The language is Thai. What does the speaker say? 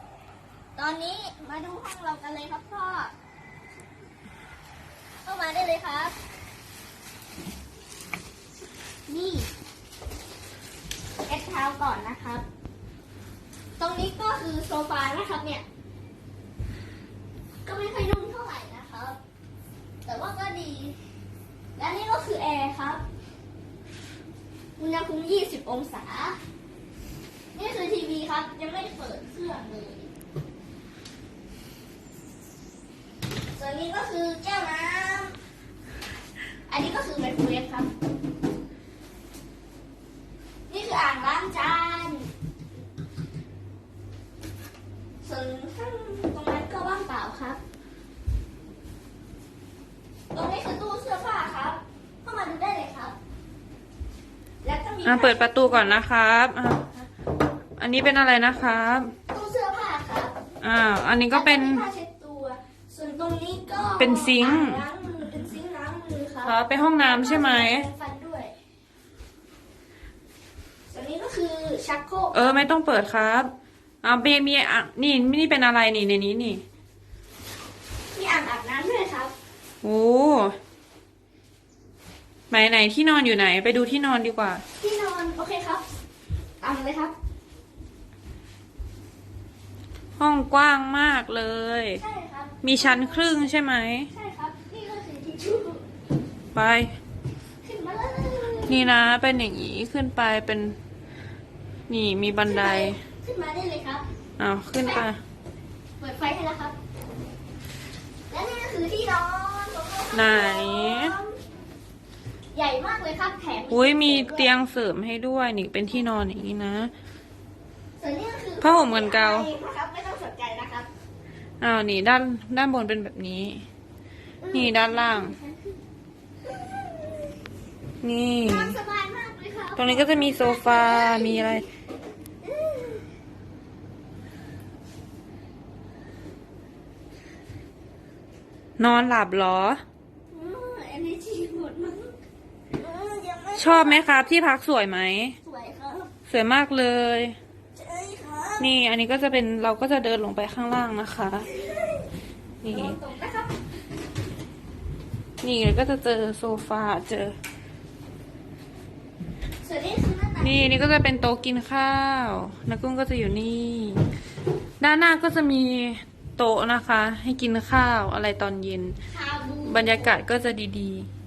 ตอนนี้มาดูห้องเรากันเลยครับพ่อ เข้ามาได้เลยครับ นี่เอ็ดเท้าก่อนนะครับ ตรงนี้ก็คือโซฟานะครับเนี่ย ก็ไม่ค่อยนุ่มเท่าไหร่นะครับ แต่ว่าก็ดี และนี่ก็คือแอร์ครับ อุณหภูมิ 20 องศา นี่คือทีวีครับ ยังไม่ได้เปิดเครื่องเลย ส่วนนี้ก็คือแก้วน้ำ อันนี้ก็คือไมโครเวฟครับ นี่คืออ่างล้างจาน ส่วนข้างตรงนั้นก็ว่างเปล่าครับ ตรงนี้คือตู้เสื้อผ้าครับ เข้ามาดูได้เลยครับ แล้วก็มีอะเปิดประตูก่อนนะครับอะ อันนี้เป็นอะไรนะครับ ตู้เสื้อผ้าครับอ่า อันนี้ก็เป็นแล้วมีผ้าเช็ดตัว ส่วนตรงนี้ก็เป็นซิงค์ อ่าล้างมือเป็นซิงค์ล้างมือครับครับเป็นห้องน้ำใช่ไหม แปรงฟันด้วย ส่วนนี้ก็คือชักโครกเออ ไม่ต้องเปิดครับอ่าเบมีอะนี่นี่เป็นอะไรนี่ในนี้นี่มีอ่างอาบน้ำด้วยครับ โอ้ไหนไหนที่นอนอยู่ไหน ไปดูที่นอนดีกว่า ที่นอน โอเคครับอ่างเลยครับ ห้องกว้างมากเลย ใช่ครับ มีชั้นครึ่งใช่ไหม ใช่ครับ นี่ก็คือทิชชู่ไป ขึ้นมาเลยนี่นะ เป็นอย่างนี้ขึ้นไปเป็น นี่มีบันได ขึ้นมาได้เลยครับ อ้าวขึ้นไป เปิดไฟให้แล้วครับ และนี่ก็คือที่นอนของเราครับไหน ใหญ่มากเลยครับแถมอุ้ยมีเตียงเสริมให้ด้วย นี่เป็นที่นอนอย่างนี้นะ ส่วนนี้ก็คือผ้าห่มกันเกานะครับไม่ต้องสนใจนะครับอ้าวนี่ด้านด้านบนเป็นแบบนี้ นี่ด้านล่าง นี่ นอนสบายมากเลยครับตรงนี้ก็จะมีโซฟา มีอะไร นอนหลับเหรอ อืม energy หมดมั้งอืมยังไม่ชอบไหมครับ ที่พักสวยไหม สวยครับ สวยมากเลยใช่ครับ นี่อันนี้ก็จะเป็นเราก็จะเดินลงไปข้างล่างนะคะ นี่นอนตรงนะครับนี่ก็จะเจอโซฟาเจอส่วนนี้คือหน้าต่างนี่นี่ก็จะเป็นโต๊ะกินข้าวนักกุ้งก็จะอยู่นี่ ด้านหน้าก็จะมีโต๊ะนะคะ ให้กินข้าวอะไรตอนเย็นชาบูบรรยากาศก็จะดี